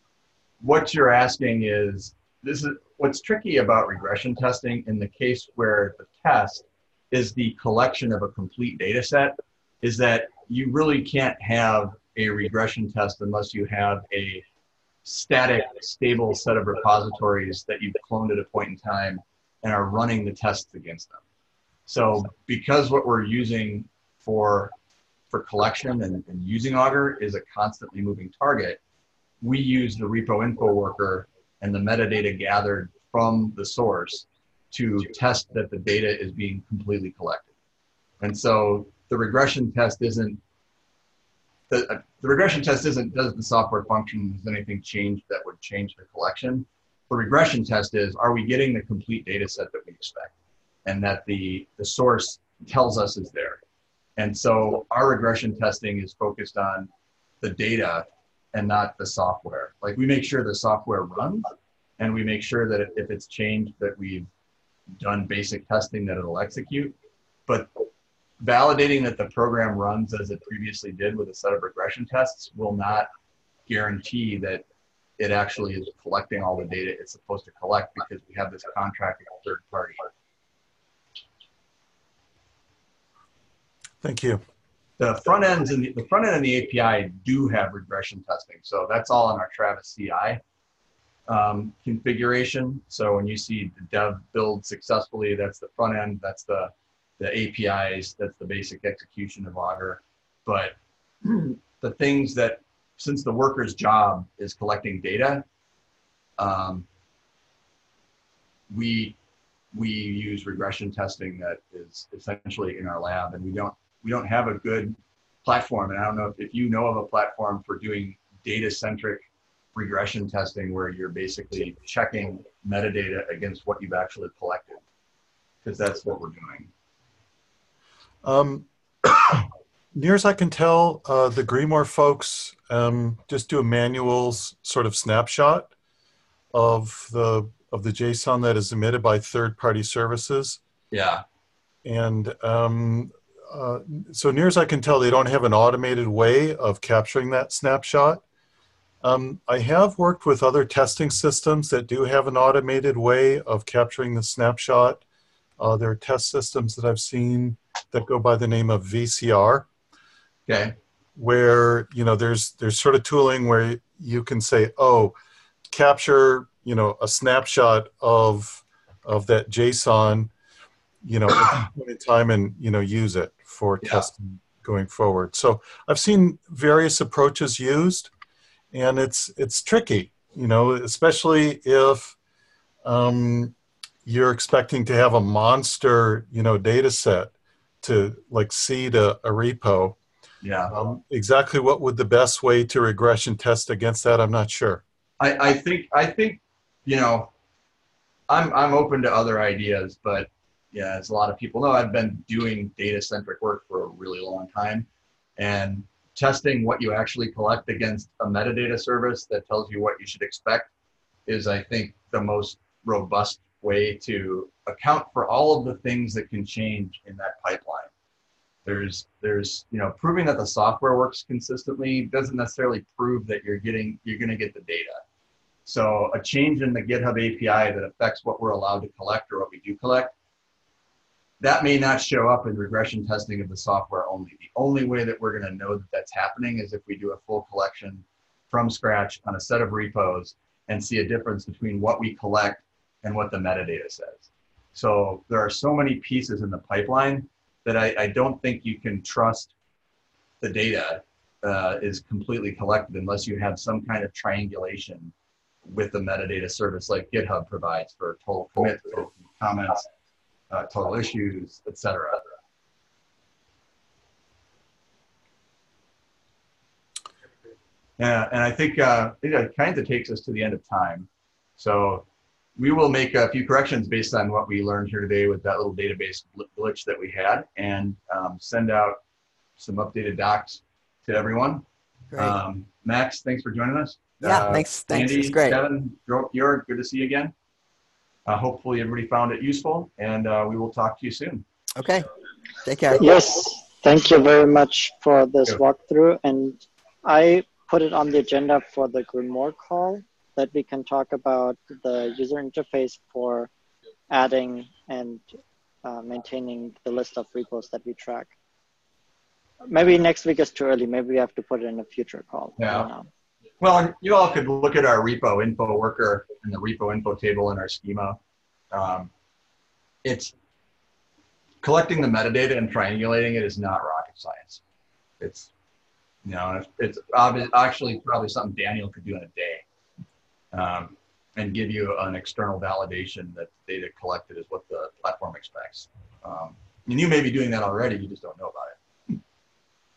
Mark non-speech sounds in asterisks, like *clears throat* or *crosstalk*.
what you're asking is, this is what's tricky about regression testing in the case where the test is the collection of a complete data set, is that you really can't have a regression test unless you have a static, stable set of repositories that you've cloned at a point in time and are running the tests against them. So because what we're using for for collection and, and using Augur is a constantly moving target, we use the repo info worker and the metadata gathered from the source to test that the data is being completely collected. And so the regression test isn't the, uh, the regression test isn't does the software function has anything changed that would change the collection the regression test is are we getting the complete data set that we expect and that the the source tells us is there and so our regression testing is focused on the data and not the software like we make sure the software runs and we make sure that if it's changed that we've done basic testing that it'll execute but validating that the program runs as it previously did with a set of regression tests will not guarantee that it actually is collecting all the data it's supposed to collect because we have this contract with a third party. Thank you. The front ends and the, the front end and the API do have regression testing, so that's all in our Travis CI um, configuration. So when you see the dev build successfully, that's the front end, that's the the APIs, that's the basic execution of Augur. But *clears throat* the things that, since the worker's job is collecting data, um, we we use regression testing that is essentially in our lab, and we don't we don't have a good platform. And I don't know if, if you know of a platform for doing data centric regression testing where you're basically checking metadata against what you've actually collected, because that's what we're doing. Um, *coughs* near as I can tell, uh, the Grimoire folks um, just do a manual sort of snapshot of the of the JSON that is emitted by third-party services. Yeah. And um, uh, so near as I can tell, they don't have an automated way of capturing that snapshot. Um, I have worked with other testing systems that do have an automated way of capturing the snapshot. Uh, there are test systems that I've seen that go by the name of VCR. Okay. Where you know there's there's sort of tooling where you can say, oh, capture you know a snapshot of of that JSON, you know, at point in time, and you know use it for Yeah. testing going forward. So I've seen various approaches used, and it's it's tricky, you know, especially if um, you're expecting to have a monster, you know, data set to like seed a, a repo. Yeah. Um, exactly what would the best way to regression test against that? I'm not sure. I, I think I think you know I'm I'm open to other ideas, but yeah, as a lot of people know, I've been doing data centric work for a really long time, and testing what you actually collect against a metadata service that tells you what you should expect is, I think, the most robust way to account for all of the things that can change in that pipeline. There's there's you know proving that the software works consistently doesn't necessarily prove that you're getting you're going to get the data. So a change in the GitHub API that affects what we're allowed to collect or what we do collect that may not show up in regression testing of the software only. The only way that we're going to know that that's happening is if we do a full collection from scratch on a set of repos and see a difference between what we collect and what the metadata says. So there are so many pieces in the pipeline that I, I don't think you can trust the data uh, is completely collected unless you have some kind of triangulation with the metadata service like GitHub provides for total commits, total comments, uh, total issues, etc. Yeah, and I think uh, it kind of takes us to the end of time. So we will make a few corrections based on what we learned here today with that little database glitch that we had and um, send out some updated docs to everyone. Um, Max, thanks for joining us. yeah, Uh, thanks. Thanks. Andy, it's great. Kevin, Jorg, good to see you again. Uh, hopefully everybody found it useful and uh, we will talk to you soon. Okay. Take care. Yes, thank you very much for this walkthrough. And I put it on the agenda for the Grimoire call that we can talk about the user interface for adding and uh, maintaining the list of repos that we track. Maybe next week is too early. Maybe we have to put it in a future call. Yeah. Well, you all could look at our repo info worker and the repo info table in our schema. Um, it's collecting the metadata and triangulating it is not rocket science. It's, you know, it's, it's obvious, actually probably something Daniel could do in a day. Um, and give you an external validation that the data collected is what the platform expects. Um, and you may be doing that already, you just don't know about it.